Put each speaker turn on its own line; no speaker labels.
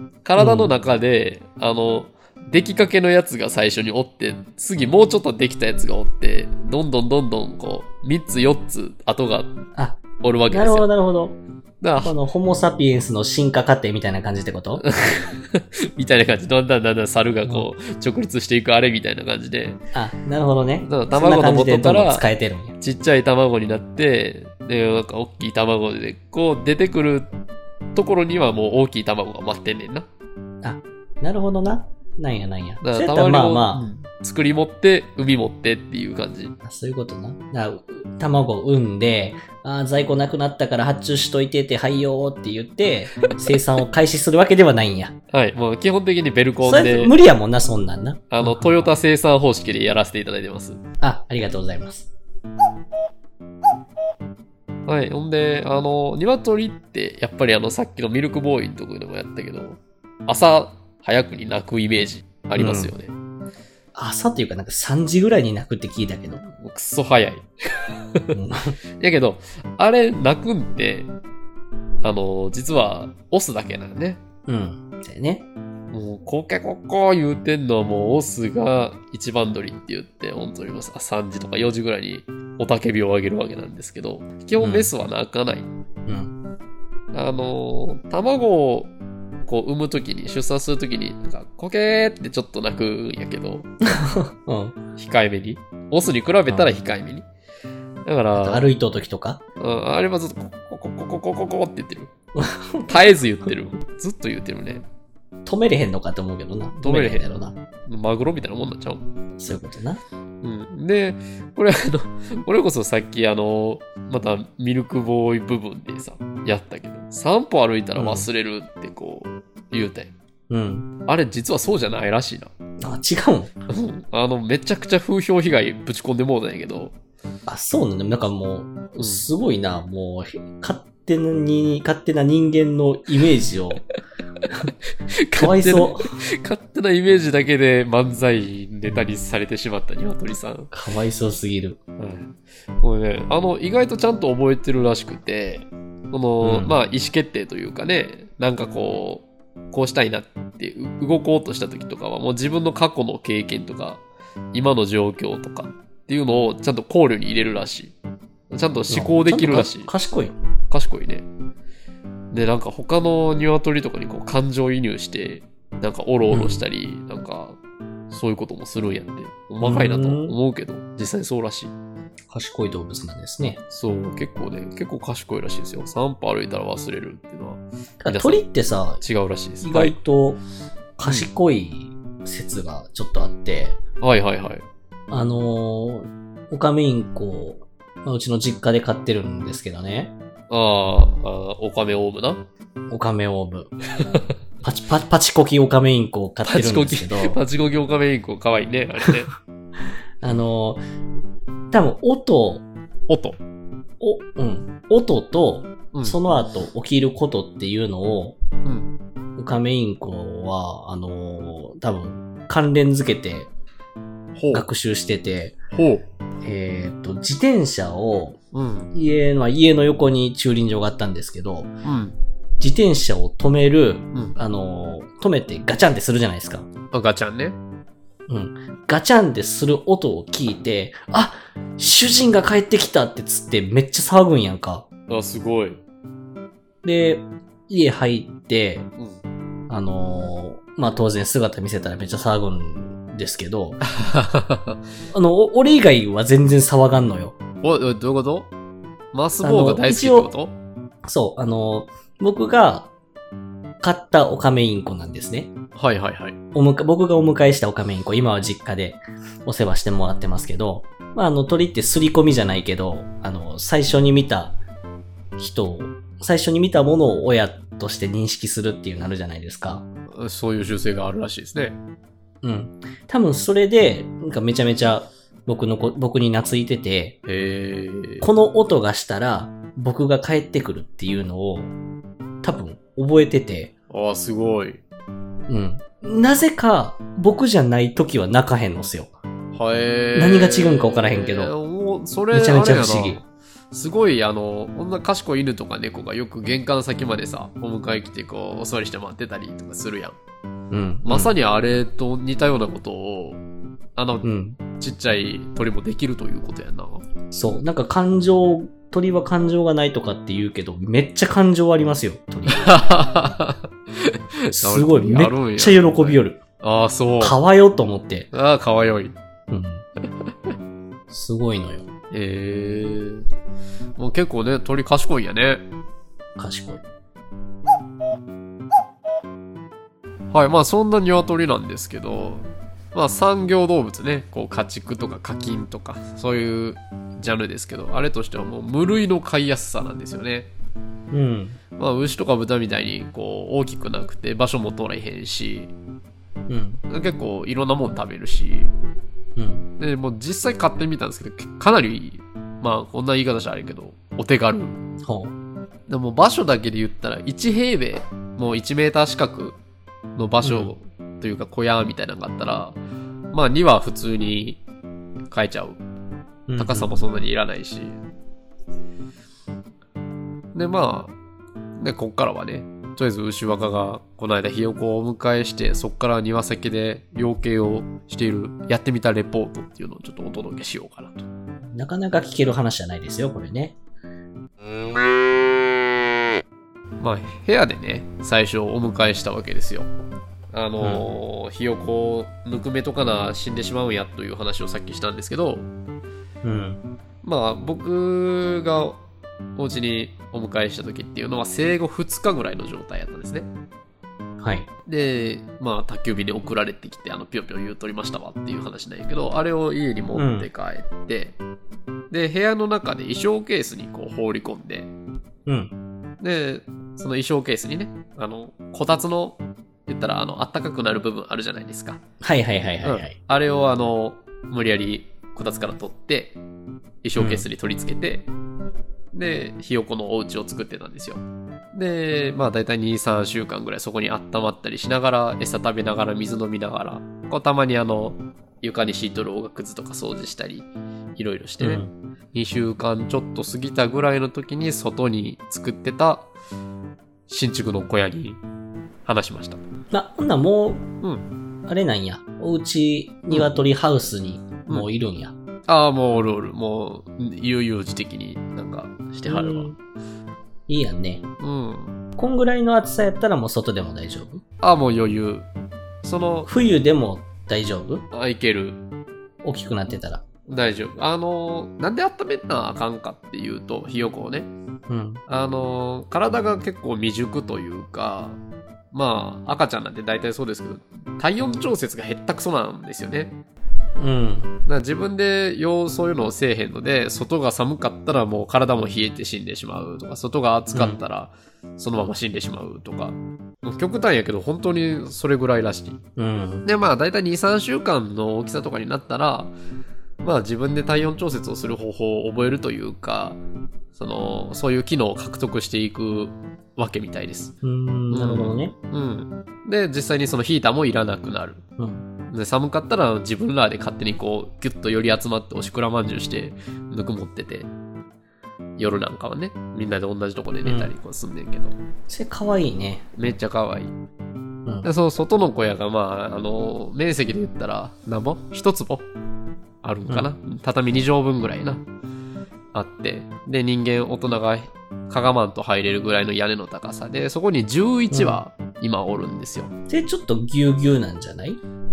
体の中で、あの、出来かけのやつが最初におって、次もうちょっとできたやつがおって、どんどんどんどんこう、3つ4つ後が
あ、
おるわけ
な
です
るほど、
よ。
なるほど。
だか
こ
ら
のホモ・サピエンスの進化過程みたいな感じってこと
みたいな感じ、どんだんだんだん猿がこう、直立していくあれみたいな感じで、
あ、なるほどね。
だから卵の元から
そんな感じでどんどん使えてるんや。
ちっちゃい卵になって、で、なんか大きい卵で、こう出てくるところにはもう大きい卵が待ってんねんな。
なるほどな。なんやなんや。そ
だ
う
か
や
ら
った
たま
らま
に
あ
を
ま
うん作り持って、海持ってっていう感じ。
あ、そういうことな。だから卵を産んで、あー在庫なくなったから発注しといてて、はいよーって言って、生産を開始するわけではないんや。
はい、もう基本的にベルコ
そ
ン
れ
で、
無理やもんな、そんなんな。
あの、トヨタ生産方式でやらせていただいてます。
あ、ありがとうございます。
はい、ほんで、あの、鶏って、やっぱりあの、さっきのミルクボーイのところでもやったけど、朝早くに鳴くイメージありますよね。
朝というかなんか3時ぐらいに泣くって聞いたけど。
クソ早い。
うん
やけど、あれ、泣くんで、あの、実は、オスだけなんね。
うん。だよね。
もう、こけこっこ言うてんのはもう、オスが一番乗りって言って、本当にもうあ3時とか4時ぐらいに、おたけびをあげるわけなんですけど、基本メスは泣かない。
うん。
あの、卵を、こう、産むときに、出産するときに、なんか、こけーってちょっと泣くんやけど、
うん。
控えめに。オスに比べたら控えめに。だから、
歩いとう時とか。
うん、あれはずっとコココココココって言ってる。絶えず言ってる。ずっと言ってるね。
止めれへんのかと思うけどな。
止めれへん
やろな。
マグロみたいなもんなんちゃう
そういうことな。
うん。で、これあの、これこそさっきあの、またミルクボーイ部分でさ、やったけど、散歩歩いたら忘れるってこう、言うて。
うん。
あれ実はそうじゃないらしいな。
あ、違うん。
うん あの、めちゃくちゃ風評被害ぶち込んでもうたんやけど、
あ、そうなんだ。なんかも
うん
う、すごいな。もう、勝手に、勝手な人間のイメージ を。かわいそう。
勝手なイ メージだけで漫才ネタにされてしまった鶏さん。
かわいそうすぎる。
はい、これねあの意外とちゃんと覚えてるらしくてその、
うん
まあ意思決定というかねなんかこうこうしたいなってう動こうとした時とかはもう自分の過去の経験とか今の状況とかっていうのをちゃんと考慮に入れるらしいちゃんと思考できるらし
ちゃん
い
とか賢い。
賢いねでなんか他の鶏とかにこう感情移入してなんかオロオロしたり、なんかそういうこともするんやって細かいなと思うけど、実際そうらしい
賢い動物なんですね。
そう、結構ね、結構賢いらしいですよ。散歩歩いたら忘れるっていうのは
だから鳥ってさ、
違うらしいです。
意
は
外
い、
と賢い説がちょっとあって、
はいはいはい。
あのー、オカメインコ、まあうちの実家で飼ってるんですけどね、
あーあー、オカメオウムな。
オカメオ ーブ。パチ、パパチコキオカメインコを飼って
パ
る
チ
ん
コ
で
キ
すけど、、
パチコキオカメインコ、かわいいね。あれね。
あのー、多分音、
音。
お、うん、音と、
うん。
その後起きることっていうのを、
うん。
オカメインコは、あのー、多分関連づけて
ほう。
学習してて、
ほう。
えーっ、と、自転車を、
うん。
家の、まあ家の横に駐輪場があったんですけ
う
ど、
ん。
自転車を止める、
うん。
あのー、止めてガチャンってするじゃないですか。
あ、ガチャンね。
うん。ガチャンってする音を聞いて、あ主人が帰ってきたってつってめっちゃ騒ぐんやんか。
あ、すごい。う
で、家入って、
ん。
あのー、まあ、当然姿見せたらめっちゃ騒ぐんですけど、あの、お俺以外は全然騒がんのよ。
お、おどういうことマスボウが大好きってこと
そう、あの、僕が買ったオカメインコなんですね。
はいはいはい。
おむか僕がお迎えしたオカメインコ、今は実家でお世話してもらってますけど、まあ、あの鳥ってすり込みじゃないけど、あの、最初に見た人を、最初に見たものを親として認識するっていうなるじゃないですか。
そういう習性があるらしいですね。
うん。多分それで、なんかめちゃめちゃ僕のこ、僕に懐いてて、
へえ。
この音がしたら僕が帰ってくるっていうのを多分覚えてて、
あー、すごい。
うん。なぜか、僕じゃない時は泣かへんのっすよ。
はえー
何が違うんか分からへんけど
えーもうそれ
めちゃめちゃ不
あ
思
れや
議
な。すごいあのこんな賢い犬とか猫がよく玄関先までさお迎え来てこうお座りして待ってたりとかするやん
うん。
まさにあれと似たようなことをあの
うん。
ちっちゃい鳥もできるということや な
そう。なんか感情、鳥は感情がないとかって言うけど、めっちゃ感情ありますよ、鳥。 すごい、めっちゃ喜びよ
る
る。
ああそう
かわよと思って。
ああかわよい
うん。すごいのよ。
えー、もう結構ね鳥賢いんやね
賢い。
はい、まあそんな鶏なんですけど、まあ産業動物ね、こう家畜とか課金とか、そういうジャンルですけど、あれとしてはもう無類の飼いやすさなんですよね。
うん。
まあ牛とか豚みたいにこう大きくなくて場所も取れへんし、
うん。
結構いろんなもん食べるし、
うん。
で、もう実際買ってみたんですけど、けかなり、まあこんな言い方じゃあれやけど、お手軽。
ほう。
でも場所だけで言ったら1平米もう1メーター四角の場所というか小屋みたいなのがあったら、まあ2は普通に変えちゃう。
うん
高さもそんなにいらないし。で、まあ、で、こっからはね、とりあえず牛若がこの間ひよこをお迎えして、そっから庭先で養鶏をしているやってみたレポートっていうのをちょっとお届けしようかなと。
なかなか聞ける話じゃないですよ、これね。
まあ、部屋でね、最初お迎えしたわけですよ。あのーひよこ、ぬくめとかな死んでしまうんやという話をさっきしたんですけど、
うん。
まあ僕がお家にお迎えした時っていうのは生後2日ぐらいの状態やったんですね
はい。
でまあ宅急便で送られてきてあのぴょんぴょん言うとりましたわっていう話なんやけどあれを家に持って帰って、で部屋の中で衣装ケースにこう放り込んで
うん。
でその衣装ケースにねあのこたつの言ったらあのあったかくなる部分あるじゃないですか
はいはいはいはいはい。
あれをあの無理やりこたつから取って衣装ケースに取り付けて、でひよこのお家を作ってたんですよでまあ大体23週間ぐらいそこに温まったりしながら餌食べながら水飲みながらこうたまにあの床に敷いとるおがくずとか掃除したりいろいろしてね、
うん
2週間ちょっと過ぎたぐらいの時に外に作ってた新築の小屋に話しました
まあ、ほんならもう、
うん
あれなんや。おうち、鶏ハウスにもういるんや。
ああもうおるおるもう悠々自適になんかしてはるわ
いいやんね。
うん。
こんぐらいの暑さやったらもう外でも大丈夫
あ、もう余裕。その、
冬でも大丈夫
あ、いける。
大きくなってたら。
大丈夫。あの、なんで温めなあかんかっていうと、ひよこをね。
うん。
あの、体が結構未熟というか、まあ、赤ちゃんなんて大体そうですけど、体温調節がへったくそなんですよね。
うん
だ。から自分でようそういうのをせえへんので、外が寒かったらもう体も冷えて死んでしまうとか、外が暑かったらそのまま死んでしまうとか、もう極端やけど本当にそれぐらいらしい。
うん。
でまあ大体23週間の大きさとかになったらまあ自分で体温調節をする方法を覚えるというかそのそういう機能を獲得していくわけみたいです。
うん。なるほどね。
うん、で実際にそのヒーターもいらなくなる。
うん。
で寒かったら自分らで勝手にこうギュッと寄り集まっておしくらまんじゅうしてぬくもってて夜なんかはねみんなで同じとこで寝たりこうすんねんけど、
それ可愛いね。
めっちゃ可愛い
うん。
でその外の小屋が、まあ、あの、面積で言ったら、何ぼ一坪あるんかな、畳2畳分ぐらいな。あって。で、人間、大人が、かがまんと入れるぐらいの屋根の高さで、そこに11羽、今おるんですよ。
で、ちょっとぎゅうぎゅうなんじゃない
い